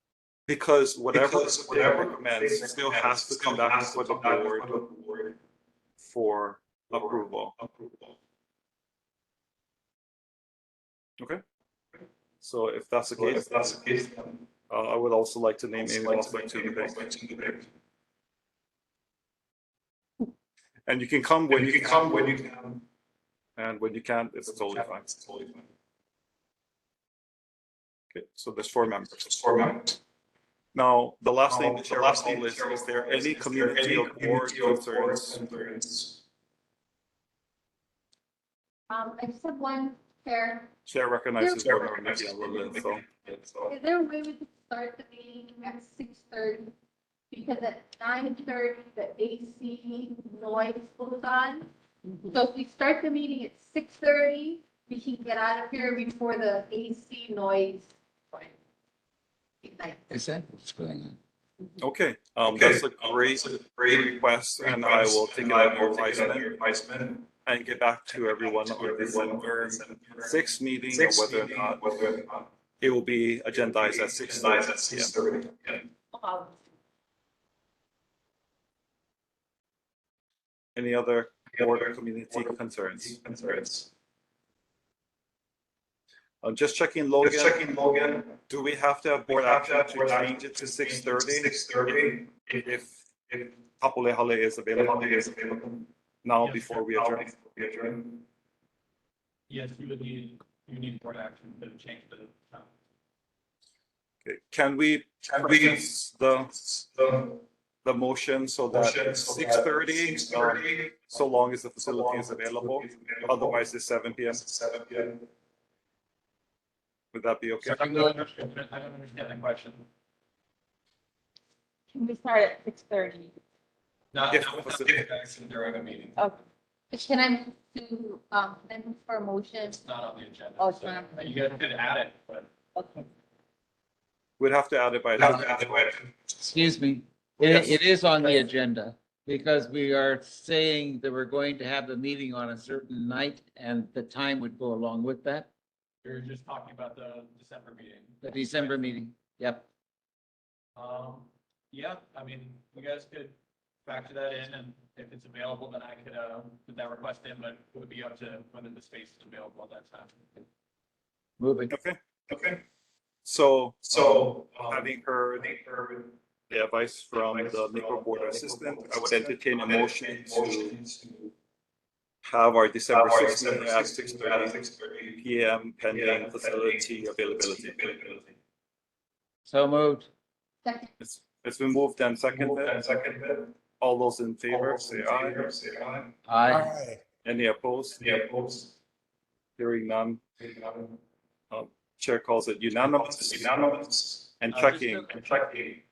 Because whatever Um, Because they whatever recommend they still recommend has to still come back has to the come back board to the board for for approval. approval. So if that's the So if case, that's the case, then. uh, I would also like to name Amy Mossberg to the Amy debate. Mossberg to the debate. And you can come When when you can come, when you can. and when you can't, it's totally fine. It's totally fine. Okay, so there's four members. Just four members. Now, the last name Now, the the chair last last name on list, chair is of there list, any is there community any of board community of board concerns? concerns? Um, I just have one, Chair. Chair recognizes Chair board member Nikki recognizes board member Lillian, so. So, Is there a way we could start the meeting at six thirty? Because at nine thirty, the AC noise goes on. Mm-hmm. So if we start the meeting at six thirty, we can get out of here before the AC noise. ignites. Is that what's going on? Okay, um, Okay, that's a great Great request and I will take it out under advisement your advisement. and get back to everyone on this sixth meeting or whether or not it will be agendized at six thirty. at six thirty. Um, Any other board or Board community board concerns? Concerns. I'm um, just checking Just Logan, checking Logan. do we have to have board action to change it to six thirty Six thirty. If, if if Tapule Hale is the available holiday is available. now before we Now adjourn? before we adjourn. Yes, you would need, you need board action to change the time. Okay, Can we Can we- please the, The the motion so motion. that six thirty, um, Six thirty. so long as the facility is available? Otherwise, it's seven P M. Seven P M. Would that be okay? I don't understand, I don't understand the question. Can we start at six thirty? Not, If- not without board action during a meeting, Okay. Can I do, um, then for a motion? it's not on the agenda. Oh, it's so not on the You guys could add it, but Okay. We'd have to add it by. Excuse me, Yes. it, it is on the agenda because we are saying that we're going to have the meeting on a certain night and the time would go along with that, you're just talking about the December meeting. the December meeting. Yep. Um, yeah, I mean, you guys could factor that in and if it's available, then I could, uh, put that request in, but it would be up to whether the space is available at that time. Moving. Okay, Okay, so so. um, having heard having heard the advice from advice the from Nico the Board Nico Assistant, Board I would Assistant, entertain a I would motion to motion to have our have December our sixth meeting December at 6th six at thirty 6:30 P M PM pending facility availability. availability. So moved. Second, It's, it's been moved and Moved seconded. and seconded. All those in favor, All those in say aye. favor, Say aye. Aye. Any opposed? Any opposed? Hearing none, Hearing none. chair calls it It's unanimous. Unanimous. And Uh, just checking, a- And checking.